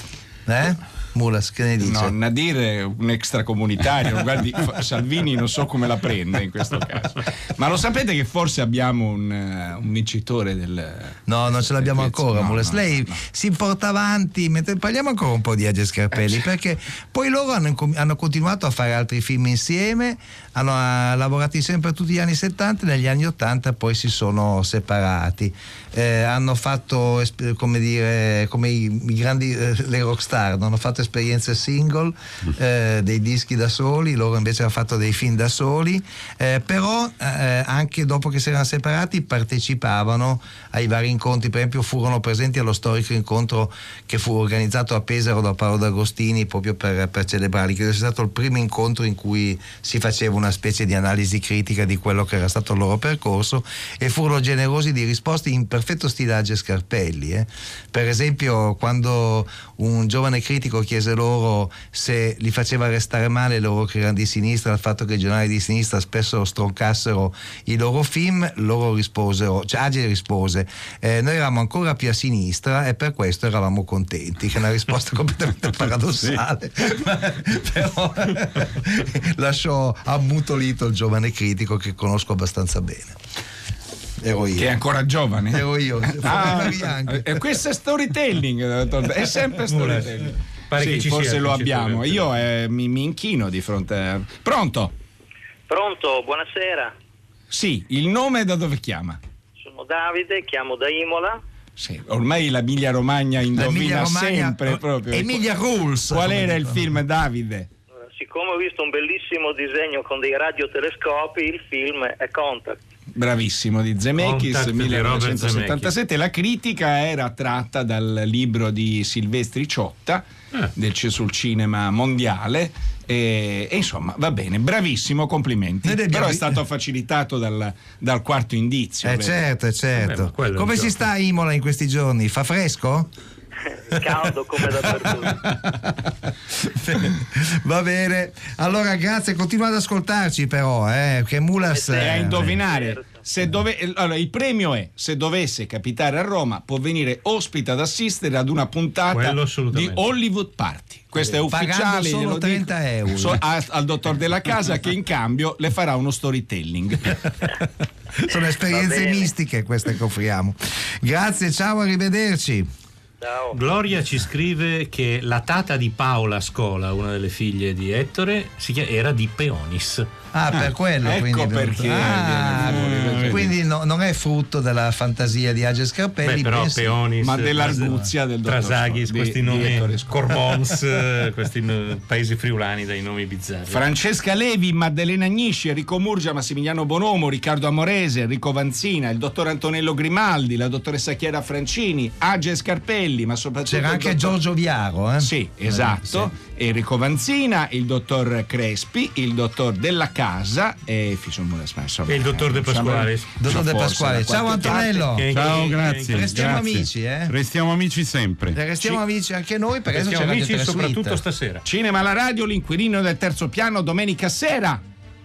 Eh? Mulas, che ne dice? No, Nadir è un extracomunitario, guardi, Salvini non so come la prende in questo caso. Ma lo sapete che forse abbiamo un, eh, un vincitore del... No, non ce l'abbiamo ancora, No, Mules. no, Lei no. si porta avanti, mentre parliamo ancora un po' di Age Scarpelli, perché poi loro hanno, hanno continuato a fare altri film insieme, hanno eh, lavorato insieme per tutti gli anni 70, negli anni 80 poi si sono separati. Eh, hanno fatto, come dire, come i, i grandi, eh, le rockstar, hanno fatto fatto esperienze single, eh, dei dischi da soli, loro invece hanno fatto dei film da soli, eh, però eh, anche dopo che si erano separati partecipavano ai vari incontri, per esempio furono presenti allo storico incontro che fu organizzato a Pesaro da Paolo D'Agostini proprio per, per celebrarli, credo sia stato il primo incontro in cui si faceva una specie di analisi critica di quello che era stato il loro percorso e furono generosi di risposte in perfetto stile Age Scarpelli. eh. Per esempio quando un giovane critico chiese loro se li faceva restare male loro che erano di sinistra il fatto che i giornali di sinistra spesso stroncassero i loro film, loro risposero, cioè Age rispose, eh, noi eravamo ancora più a sinistra e per questo eravamo contenti, che è una risposta completamente paradossale, Ma- però lasciò ammutolito il giovane critico che conosco abbastanza bene. Ero io. Che è ancora giovane. Ero io. Ah, e questo è storytelling, è sempre storytelling. Pare Sì, che ci forse sia lo abbiamo. Io eh, mi, mi inchino di fronte a... Pronto? Pronto, buonasera. Sì, il nome da dove chiama? Sono Davide, chiamo da Imola. Sì, ormai l'Emilia Romagna indovina sempre proprio. Emilia Rules. Qual era il film Davide? Siccome ho visto un bellissimo disegno con dei radiotelescopi, il film è Contact. Bravissimo di Zemeckis Contact di Robert 1977. La critica era tratta dal libro di Silvestri Ciotta Eh. del, sul cinema mondiale. E, e insomma, va bene, bravissimo, complimenti. Abbiamo- Però è stato facilitato dal, dal quarto indizio. Eh certo, eh, certo. Vabbè, Come si gioco. sta a Imola in questi giorni? Fa fresco? Caldo come dappertutto. Va bene. Allora grazie, continua ad ascoltarci però, eh, che Mulas... E a indovinare se dove, allora, il premio è se dovesse capitare a Roma può venire ospite ad assistere ad una puntata di. Hollywood Party questo è Pagando ufficiale solo glielo 30 dico. euro. So- a- al dottor della casa che in cambio le farà uno storytelling Sono esperienze mistiche queste che offriamo. Grazie, ciao, arrivederci. Gloria ci scrive che la tata di Paola Scola, una delle figlie di Ettore, era di Peonis. Ah, per quello ecco quindi, perché Ah, fuori, vedi. quindi no- non è frutto della fantasia di Age Scarpelli, Beh, però bensì- Peonis, Ma dell'arguzia del dottor Trasaghi, Scola, questi di- di nomi. Cormons, eh, questi no- paesi friulani dai nomi bizzarri. Francesca Levi, Maddalena Agnisci, Enrico Murgia, Massimiliano Bonomo, Riccardo Amorese, Enrico Vanzina, il dottor Antonello Grimaldi, la dottoressa Chiara Francini, Age Scarpelli, ma soprattutto C'era anche dottor- Giorgio Viaro, eh? Sì, esatto. Enrico Vanzina, il dottor Crespi, il dottor Della Casa e insomma, E il dottor eh, De Pasquale. insomma, Dottor De Pasquale. Ciao Antonello. parte- Ciao, grazie. Restiamo grazie. amici, eh? Restiamo amici sempre. Restiamo amici anche noi perché Siamo amici 3 soprattutto Suite. stasera. Cinema alla radio, l'inquilino del terzo piano, domenica sera.